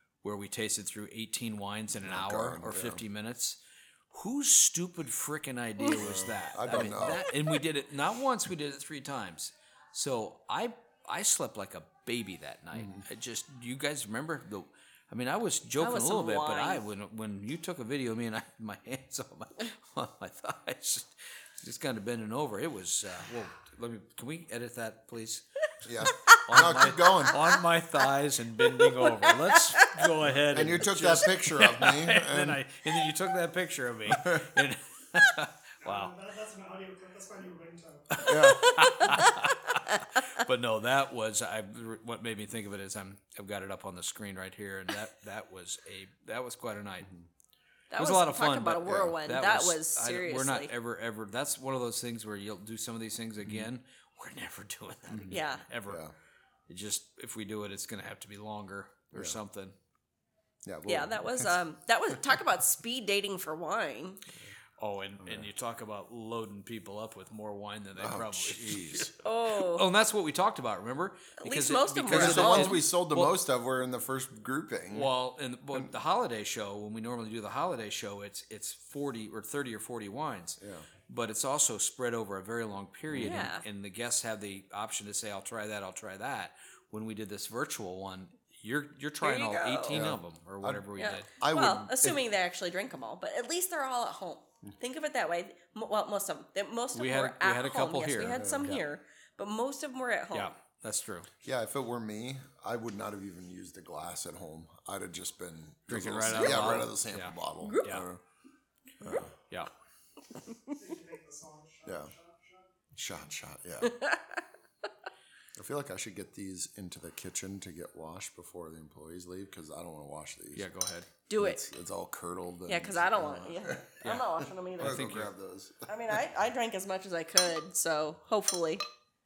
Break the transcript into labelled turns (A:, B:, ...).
A: where we tasted through 18 wines in an hour
B: Oh, God,
A: or
B: yeah.
A: 50 minutes. Whose stupid frickin' idea was that?
B: I don't know.
A: That, and we did it not once, we did it three times. So I I slept like a baby that night. I just you guys remember the I mean I was joking
C: was
A: a little
C: some
A: bit, but I
C: wine.
A: when when you took a video of me and I had my hands on my on my thighs, just kind of bending over. It was uh, well. Let me. Can we edit that, please?
B: Yeah.
A: On
B: no, keep going.
A: on my thighs and bending over. Let's go ahead.
B: And you took
A: just-
B: that picture of me,
A: And then
B: and
A: I and then you took that picture of me. And, wow.
D: That, that's an audio clip. That's my new ringtone.
B: yeah,
A: But no, that was I. What made me think of it is I'm I've got it up on the screen right here, and that that was a that was quite a night.
C: That
A: It was a lot of
C: talk
A: fun,
C: about a
A: but, yeah,
C: whirlwind. that, was,
A: I don't-
C: seriously.
A: We're not ever ever. That's one of those things where you'll do some of these things again. We're never doing that again.
C: Yeah.
A: Ever.
B: Mm-hmm. Yeah.
A: It just if we do it, it's going to have to be longer or something.
B: yeah, well,
C: Yeah, that was um that was talk about speed dating for wine.
A: Oh, and, and you talk about loading people up with more wine than they probably.
B: Oh, Jeez.
C: Oh,
A: Oh, and that's what we talked about. Remember? At
C: least most of 'em were
B: Because the
C: Well,
B: ones we sold the most of were in the first grouping.
A: Well, and well, the holiday show when we normally do the holiday show, it's it's forty or thirty or forty wines. Yeah. But it's also spread over a very long period, and-
C: Yeah.
A: and, the guests have the option to say, "I'll try that, I'll try that." When we did this virtual one, you're you're trying
C: you
A: all
C: go.
A: eighteen of them or whatever we
C: yeah.
A: did.
B: I
C: well,
B: would.
C: assuming they actually drink them all, but at least they're all at home. Think of it that way. M- well, most of them. that Most of
A: We
C: them
A: had-
C: were
A: we
C: at
A: had a
C: home.
A: couple
C: yes,
A: here.
C: We had some
A: Yeah.
C: here, but most of them were at home.
A: Yeah, that's true.
B: Yeah, if it were me, I would not have even used a glass at home. I'd have just been
A: Drinking
B: those
A: right
B: little-
A: out of the
B: yeah, right
A: bottle.
B: out of the sample
A: Yeah.
B: bottle.
A: Yeah.
B: Uh,
A: Yeah.
D: Did you make the song? Shut
B: Yeah.
D: Up, shut, up, shut. up?
B: Shot, shot, yeah. I feel like I should get these into the kitchen to get washed before the employees leave because I don't want to wash these.
A: Yeah, go ahead.
C: Do
B: it's,
C: it.
B: it's all curdled.
C: Yeah, because I don't want. Yeah, I'm not washing them
B: I
C: either.
B: think
A: think you-
B: grab those.
C: I mean, I, I drank as much as I could, so hopefully